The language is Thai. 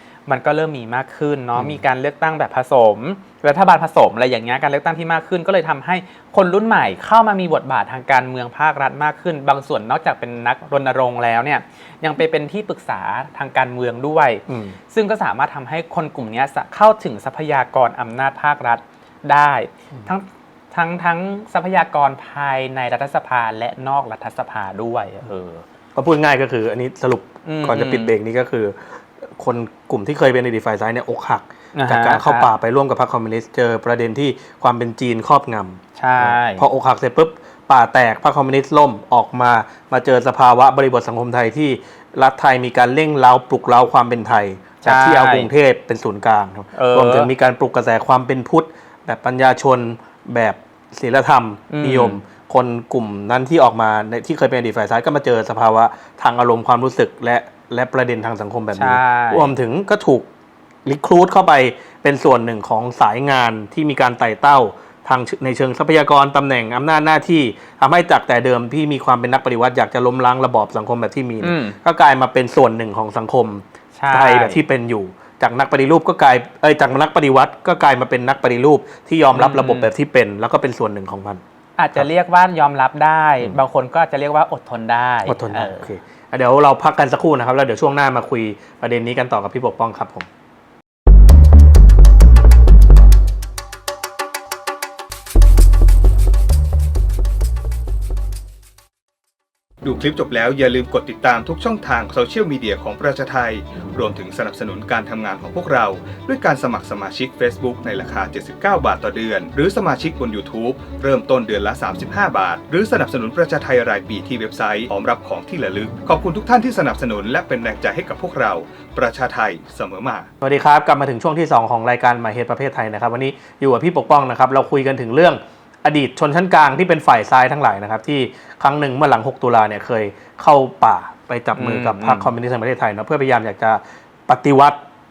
มันก็เริ่มมีมากขึ้นเนาะอืมมีการเลือกตั้งแบบผสม รัฐบาลผสมอะไรอย่างเงี้ยการเลือกตั้งที่มากขึ้น ก็เลยทำให้คนรุ่นใหม่เข้ามามีบทบาททางการเมืองภาครัฐมากขึ้น บางส่วนนอกจากเป็นนักรณรงค์แล้วเนี่ยยังไปเป็นที่ปรึกษาทางการเมืองด้วยอืมซึ่งก็สามารถทำให้คนกลุ่มเนี้ยสะเข้าถึงทรัพยากรอำนาจภาครัฐได้ ทั้ง ทั้งทั้งทรัพยากรภายในรัฐสภาและนอกรัฐสภาด้วยเออก็พูดง่ายก็คืออันนี้สรุปอืมก่อนจะปิดเบรกนี้ก็คือ คนกลุ่มที่เคยเป็นอดีตฝ่ายซ้ายเนี่ยอกหักอ่าฮะจากการเข้าป่าไปร่วมกับพรรคคอมมิวนิสต์เจอประเด็นที่ความเป็นจีนครอบงำใช่พออกหักเสร็จปุ๊บป่าแตกพรรคคอมมิวนิสต์ล่มออกมามาเจอสภาวะบริบทสังคมไทยที่รัฐไทยมีการเร่งเล้าปลุกเล้าความเป็นไทยจากที่เอากรุงเทพเป็นศูนย์กลางครับเออรวมถึงมีการปลุกกระแสความเป็นพุทธ แบบปัญญาชนแบบ ศีลธรรมอืมนิยม คนกลุ่มนั้นที่ออกมาในที่เคยเป็นอดีตฝ่ายซ้ายก็มาเจอสภาวะทางอารมณ์ความรู้สึกและและประเด็นทางสังคมแบบนี้ใช่รวมถึงก็ถูกรีครูดเข้าไปเป็นส่วนหนึ่งของสายงานที่มีการไต่เต้าทางในเชิงทรัพยากรตำแหน่งอำนาจหน้าที่ทำให้จากแต่เดิมที่มีความเป็นนักปฏิวัติอยากจะล้มล้างระบอบสังคมแบบที่มีเนี่ยอืมก็กลายมาเป็นส่วนหนึ่งของสังคมใช่ไทยแบบที่เป็นอยู่ จากนักปฏิรูปก็กลายเอ้ยจากนักปฏิวัติก็กลายมาเป็นนักปฏิรูปที่ยอมรับระบบแบบที่เป็น แล้วก็เป็นส่วนหนึ่งของมัน อาจจะเรียกว่ายอมรับได้อืมบางคนก็อาจจะเรียกว่าอดทนได้อดทนได้เออโอเคอะเดี๋ยวเราพักกันสักครู่นะครับแล้วเดี๋ยวช่วงหน้ามาคุยประเด็นนี้กันต่อกับพี่ปกป้องครับผม ดูคลิปจบแล้วอย่าลืมกดติดตามทุกช่องทางโซเชียลมีเดียของประชาไทย รวมถึงสนับสนุนการทำงานของพวกเรา ด้วยการสมัครสมาชิก Facebook ในราคา 79 บาทต่อเดือน หรือสมาชิกบน YouTube เริ่มต้นเดือนละ 35 บาท หรือสนับสนุนประชาไทยรายปีที่เว็บไซต์พร้อมรับของที่ระลึก ขอบคุณทุกท่านที่สนับสนุนและเป็นแรงใจให้กับพวกเรา ประชาไทยเสมอมา สวัสดีครับ กลับมาถึงช่วงที่ 2 ของรายการหมายเหตุประเภทไทยนะครับวันนี้อยู่กับพี่ปกป้องนะครับเราคุยกันถึงเรื่อง อดีตชนชั้นกลางที่เป็นฝ่ายซ้ายทั้งหลายนะครับ ที่ครั้งหนึ่งเมื่อหลัง 6 ตุลาเนี่ยเคยเข้าป่าไปจับมือกับอืมพรรคคอมมิวนิสต์แห่งประเทศไทยเนาะเพื่อพยายามอยากจะปฏิวัติ